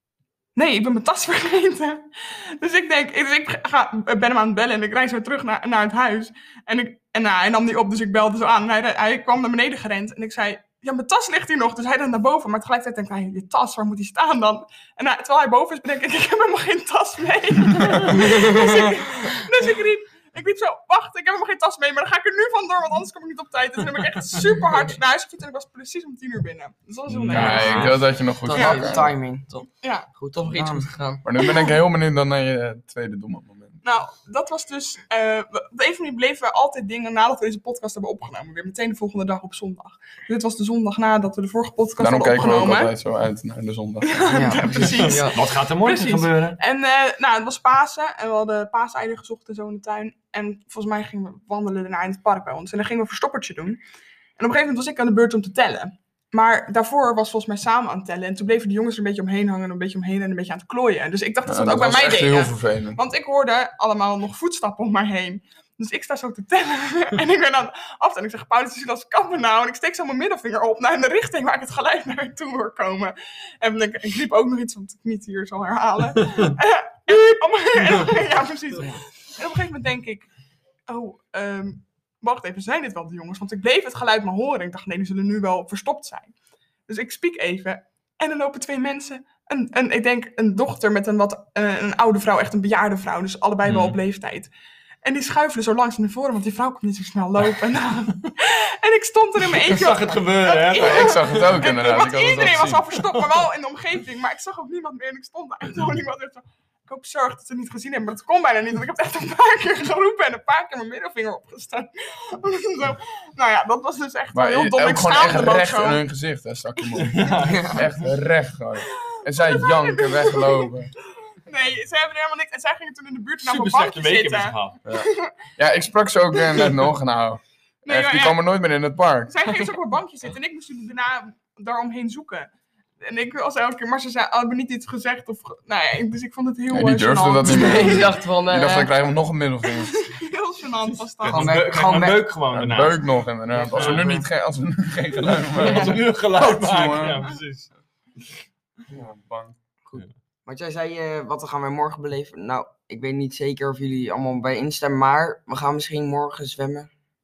nee, ik ben mijn tas vergeten. Dus ik denk, ik, ik ga, ik ben hem aan het bellen en ik rijd zo terug naar, naar het huis. En, ik, en nou, hij nam die op, dus ik belde zo aan. En hij, re- hij kwam naar beneden gerend en ik zei, ja, mijn tas ligt hier nog. Dus hij rent naar boven, maar tegelijkertijd denkt hij, je tas, waar moet die staan dan? En hij- terwijl hij boven is, bedenk ik, ik heb helemaal geen tas mee. Dus ik, dus ik riep, ik riep zo, wacht, ik heb nog geen tas mee, maar dan ga ik er nu vandoor, want anders kom ik niet op tijd. En toen heb ik echt super hard naar huis gefietst en ik was precies om tien uur binnen. Dus dat was heel lekker. Nee, ik dacht dat je nog goed Dat sprak, Wat is- hè. Ja. timing. Goed, toch nog iets Ja. goed gegaan. Maar nu ben ik heel benieuwd dan naar je eh, tweede domme moment. Nou, dat was dus, eh, we- op de een of andere manier bleven we altijd dingen nadat we deze podcast hebben opgenomen. Weer meteen de volgende dag op zondag. Dus dit was de zondag nadat we de vorige podcast Daarom hadden kijken we ook opgenomen. altijd zo uit naar de zondag. Ja. precies. Ja. Wat gaat er morgen Precies. gebeuren? En eh, nou, het was Pasen en we hadden paaseieren gezocht en zo in de tuin. En volgens mij gingen we wandelen daarna in het park bij ons. En dan gingen we een verstoppertje doen. En op een gegeven moment was ik aan de beurt om te tellen. Maar daarvoor was volgens mij samen aan het tellen. En toen bleven de jongens er een beetje omheen hangen, en een beetje omheen en een beetje aan het klooien. En Dus ik dacht dat ze Ja, dat ook bij was mij echt deden. heel vervelend. Want ik hoorde allemaal nog voetstappen om mij heen. Dus ik sta zo te tellen. en ik ben aan het af. En ik zeg, Paulus, zie dat kappen nou. En ik steek zo mijn middelvinger op naar de richting waar ik het geluid naar toe hoor komen. En ik, ik riep ook nog iets wat ik niet hier zal herhalen. Eh, en- om- ja, precies. En op een gegeven moment denk ik, oh, ehm, wacht even, zijn dit wel de jongens? Want ik bleef het geluid maar horen. Ik dacht, nee, die zullen nu wel verstopt zijn. Dus ik spiek even. En er lopen twee mensen een, een, ik denk een dochter met een wat eh, een oude vrouw, echt een bejaarde vrouw, dus allebei wel Mhm. op leeftijd. En die schuifelen zo langs naar voren, want die vrouw kon niet zo snel lopen. en ik stond er in mijn Ik eentje. zag het gebeuren, hè? Ja. Ja, ik zag het ook En, inderdaad. want nou, ik had het ook iedereen was gezien. al verstopt, maar wel in de omgeving. Maar ik zag ook niemand meer en ik stond daar. En toen iemand echt zo, ik hoop zorg dat ze het niet gezien hebben, maar dat kon bijna niet. Want ik heb het echt een paar keer geroepen en een paar keer mijn middelvinger opgestoken. Zo, nou ja, dat was dus echt Maar eh, heel dom. ook Ik gewoon echt schaamde me ook recht eh, zo. in hun gezicht, hè, stak hem op. Echt recht gewoon. En zij janken, weglopen. Nee, ze hebben er helemaal niks. En zij gingen toen in de buurt naar Super mijn slechte bankje week hebben ze zitten. gehad. Ja, ik sprak ze ook eh, net nog. Nou, Nee, echt, maar die ja. komen nooit meer in het park. Zij ging dus ook op een bankje zitten en ik moest jullie daarna daaromheen zoeken. En ik was elke keer, maar ze zei, hadden me niet iets gezegd. Of, ge- nou ja, ik- dus ik vond het heel Nee, die eh, durfde gênant. dat niet meer. Ik dacht van... Die eh, dacht, dan krijgen we nog een middelvinger. Heel gênant was dat. Gewoon Een weg- beuk- gewoon Een weg. beuk gewoon Een daarna. beuk nog inderdaad. Als we nu, niet geen, als we nu geen geluid Dat was maken. een uur geluid Ja. maken. Ja, precies. Ja, bang. Want jij zei, eh, wat gaan wij morgen beleven? Nou, ik weet niet zeker of jullie allemaal bij instemmen, maar we gaan misschien morgen zwemmen.